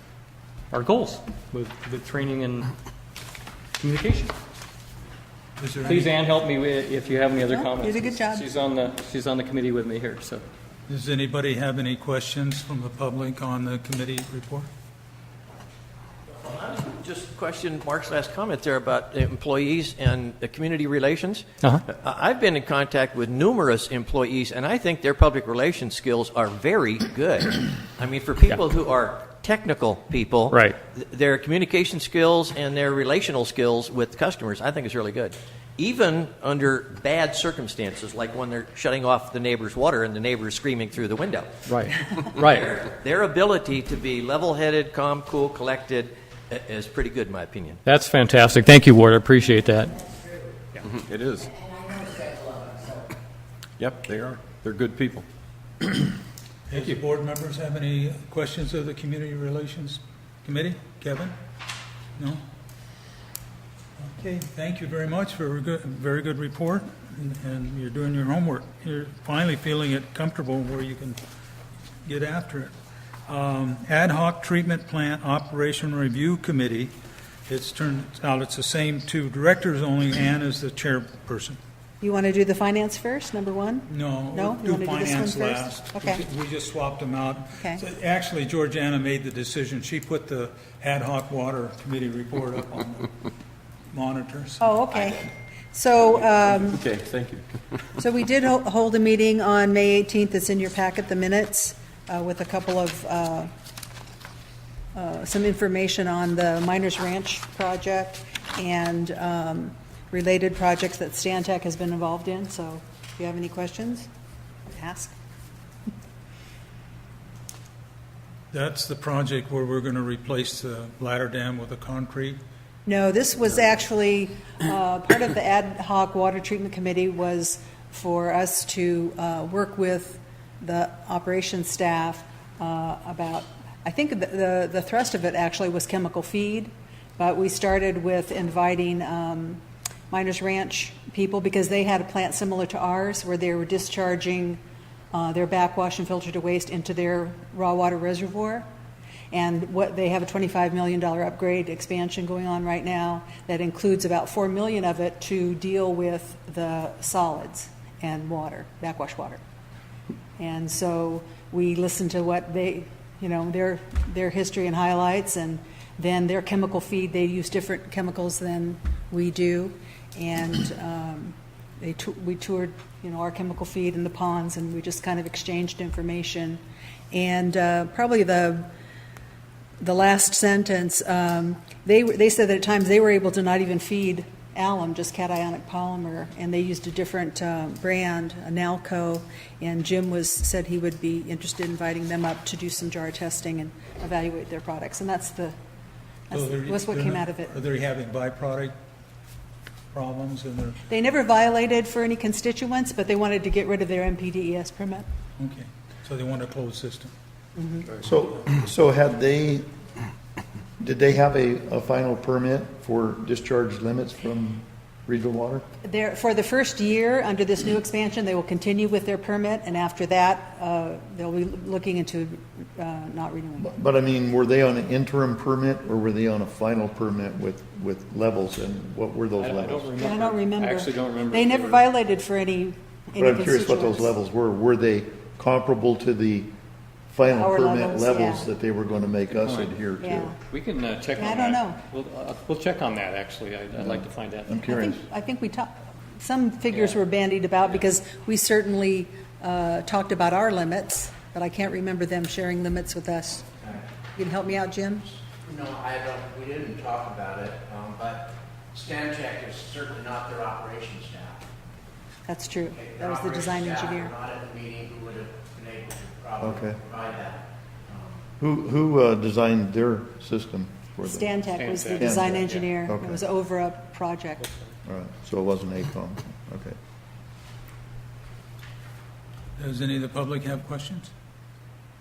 our goals with, with training and communication. Is there Please, any, Ann, help me wi- if you have any other No, comments. you did a good job. She's on the, she's on the committee with me here, so. does anybody have any questions from the public on the committee report? Just question Mark's last comment there about employees and the community relations. Uh-huh. I- I've been in contact with numerous employees, and I think their public relations skills are very good. I mean, for people who are technical people, Right. th- their communication skills and their relational skills with customers, I think is really good. Even under bad circumstances, like when they're shutting off the neighbor's water and the neighbor's screaming through the window Right, right. their ability to be level-headed, calm, cool, collected i- is pretty good, in my opinion. That's fantastic. Thank you, Ward, I appreciate that. It is. Yep, they are. They're good people. Does the board members have any questions of the community relations committee? Kevin? No? Okay, thank you very much for a good, very good report, and- and you're doing your homework. You're finally feeling it comfortable where you can get after it. Um, Ad hoc Treatment Plant Operation Review Committee, it's turned out it's the same two directors, only Ann is the chairperson. You want to do the finance first, number one? No. No? You do wanna do this finance one last. first? Okay. We just swapped them out. Okay. So Actually, Georgiana made the decision. She put the ad hoc water committee report up on the monitors. Oh, okay. So, um, Okay, thank you. so we did ho- hold a meeting on May 18th, it's in your packet, the minutes, uh, with a couple of, uh, uh, some information on the Miners Ranch project and um, related projects that Stan Tech has been involved in, so if you have any questions, ask. That's the project where we're going to replace the bladder dam with a concrete. No, this was actually, uh, part of the ad hoc water treatment committee was for us to uh, work with the operations staff uh, about, I think the- the the thrust of it actually was chemical feed, but we started with inviting um, Miners Ranch people because they had a plant similar to ours where they were discharging uh, their backwash and filter to waste into their raw water reservoir. And what, they have a $25 million upgrade expansion going on right now that includes about 4 million of it to deal with the solids and water, backwash water. And so we listened to what they, you know, their, their history and highlights, and then their chemical feed, they use different chemicals than we do. And um, they, tou- we toured, you know, our chemical feed in the ponds, and we just kind of exchanged information. And uh, probably the, the last sentence, um, they, were- they said that at times they were able to not even feed alum, just cationic polymer, and they used a different uh, brand, Nalco, and Jim was, said he would be interested in inviting them up to do some jar testing and evaluate their products, and that's the, that's So they're- that's what they're came not- out of it. Are they having byproduct problems and they're, They never violated for any constituents, but they wanted to get rid of their MPDES E permit. okay, so they want a closed system. So, so had they, did they have a, a final permit for discharge limits from regional water? There, for the first year, under this new expansion, they will continue with their permit, and after that, uh, they'll be looking into uh, not renewing. But I mean, were they on an interim permit or were they on a final permit with, with levels and what were those levels? I don't remember. I actually don't remember. They if never were- violated for any, any But I'm curious what those constituents. levels were. Were they comparable to the final Our permit levels, levels yeah. that they were going to make us point. adhere to? Yeah. We can uh, check on Yeah, I that. don't know. We'll, uh, we'll check on that, actually. I'd I'd like to find out. I'm I think, curious. I think we talked, some figures were bandied about, because we certainly uh, talked about our limits, but I can't remember them sharing limits with us. You can help me out, Jim? No, I don't, we didn't talk about it, um, but Stantec is certainly not their operations staff. That's true. Okay, That their was the operations design staff engineer. were Not at the meeting, who would have been able to probably Okay. provide that. Who, who uh, designed their system for them? Stan Tech was the Stantec. design Stantec, yeah. engineer. It Okay. was over a project. All right, so it wasn't ACOM, okay. Does any of the public have questions?